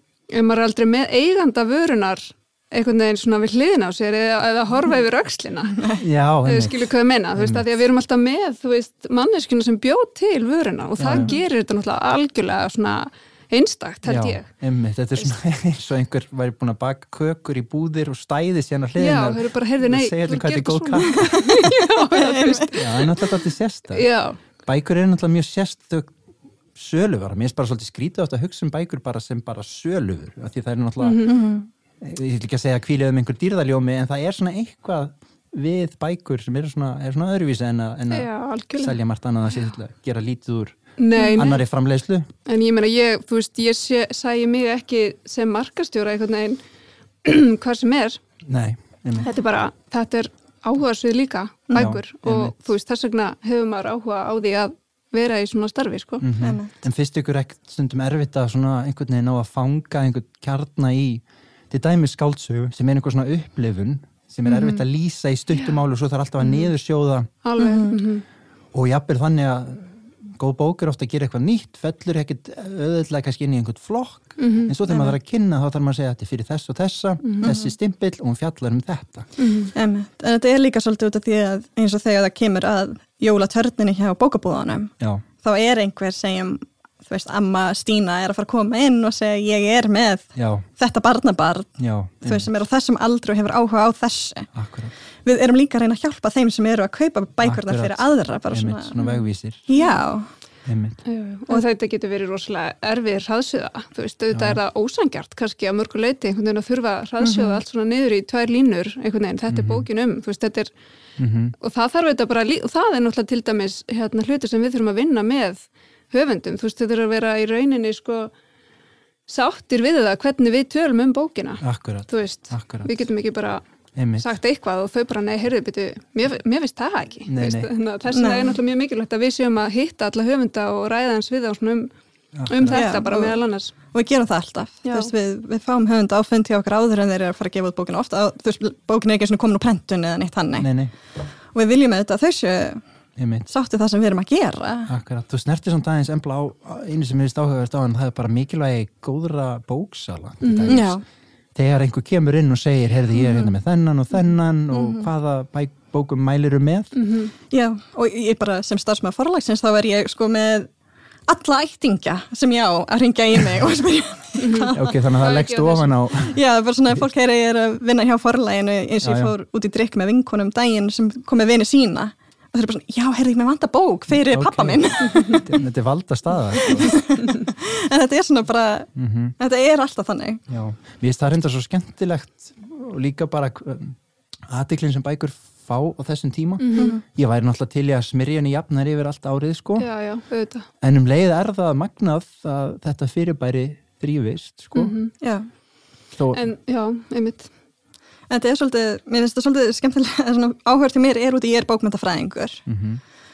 en maður er aldrei með eiganda vörunar einhvern veginn svona við hliðin á sér eða, eða horfa yfir aukslina skilur hvað ég menna, þú veist, að því að við erum alltaf með þú veist, manneskina sem bjóð til vöruna og það já. gerir þetta náttúrulega algjörlega svona einstakt held ég. Já, einmitt, þetta er svona eins og einhver væri búin að baka kökur í búðir og stæði sérna hliðin Já, þau eru bara, heyrðu, nei, þú getur svona Já, það er náttúrulega alltaf sérstak Bækur er náttúrulega mjög sérstök söluvara, mér er bara svolítið skrítið átt að hugsa um bækur bara sem bara söluvur því það er náttúrulega mm -hmm. Ég vil ekki að segja kvílið um einhver dýrðaljómi en það er svona eitthvað við bækur sem er svona, er svona öðruvísi en að, en að selja margt annað að sé, gera lítið úr Nei, annari framleiðslu. En ég meina, ég, þú veist, ég sé, sæi mig ekki sem markastjóra einhvern veginn hvað sem er. Nei, þetta er bara, þetta er áhuga svið líka bækur. Já, og þú veist, þess vegna hefur maður áhuga á því að vera í svona starfi sko. mm -hmm. En finnst ykkur ekkert stundum erfitt að svona einhvern veginn á að fanga einhvern kjarna í til dæmi skáldsögu sem er einhver svona upplifun sem er erfitt að lýsa í stuttumálu og svo þarf alltaf að mhm. niðursjóða Alveg mm -hmm. og jafnvel þannig að góð bók er ofta að gera eitthvað nýtt fellur ekkert öðvöldlega kannski inn í einhvern flokk mm -hmm. en svo þegar maður þarf að kynna þá þarf maður að segja að þetta er fyrir þess og þessa mm -hmm. þessi stimpill og hún fjallar um þetta mm -hmm. En þetta er líka svolítið út af því að eins og þegar það kemur að jólatörninni hjá bókabúðanum Já. þá er einhver segjum þú veist, Amma Stína er að fara að koma inn og segja ég er með Já. þetta barnabarn. Já, þú veist, sem er á þessum aldru og hefur áhuga á þessu. Akkurat. Við erum líka að reyna að hjálpa þeim sem eru að kaupa bækurnar fyrir aðra svona, svona vegvísir. Já. Og þetta getur verið rosalega erfið hraðsjöða, þú veist, auðvitað er það ósangjart kannski að mörgu leiti einhvern veginn að þurfa hraðsjöða mm -hmm. allt svona niður í tvær línur einhvern veginn, þetta mm -hmm. er mhm. bókin um, þú veist, þetta er mm -hmm. og það þarf þetta bara, og það er náttúrulega til dæmis hérna hluti sem við þurfum að vinna með höfundum, þú veist, þetta er að vera í rauninni sko sáttir við það hvernig við tölum um bókina. Akkurat, þú veist, akkurat. við getum ekki bara Einmitt. sagt eitthvað og þau bara, nei, heyrðu, byrju, mér, mér finnst það ekki. Nei, nei. þess vegna er náttúrulega mjög mikilvægt að við séum að hitta alla höfunda og ræða hans við um, um þetta Já, bara og, meðal annars. og við gerum það alltaf, veist, við, við fáum höfunda áfund hjá okkur áður en þeir eru að fara að gefa út bókinu ofta, þú veist, bókinu er ekki komin úr prentun eða neitt hann og við viljum að þetta þessu sáttu það sem við erum að gera. Akkurat, þú snertir samt aðeins embla á einu sem er stáhugast á en það er bara mikilvægi góðra bóksala mm, þegar einhver kemur inn og segir herði ég er hérna með þennan og þennan mm og mhm. hvaða bókum mæliru með? Mm -hmm. Já, og ég bara sem starfsmæð forlagsins þá er ég sko með alla ættinga sem ég á að ringja í mig og spyrja Ok, þannig að það leggst ofan á Já, það er bara svona að fólk er að vinna hjá forlæginu eins og ég fór út í drikk með vinkonum daginn sem kom með vini sína það er bara svona, já, heyrði, mér vanta bók fyrir okay. pappa minn. Þetta er valda staða En þetta er svona bara mm -hmm. þetta er alltaf þannig. Já, mér finnst það reynda svo skemmtilegt og líka bara um, aðdiklinn sem bækur fá á þessum tíma. Mm -hmm. ég væri náttúrulega til í að smyrja henni jafnar yfir allt árið sko. Já, já, en um leið er það magnað að þetta fyrirbæri þrývist sko. Mm -hmm. Já, Þó... en já, einmitt þetta er svolítið, mér finnst þetta svolítið skemmtilega, áhört til mér er út í ég er bókmyndafræðingur mm -hmm.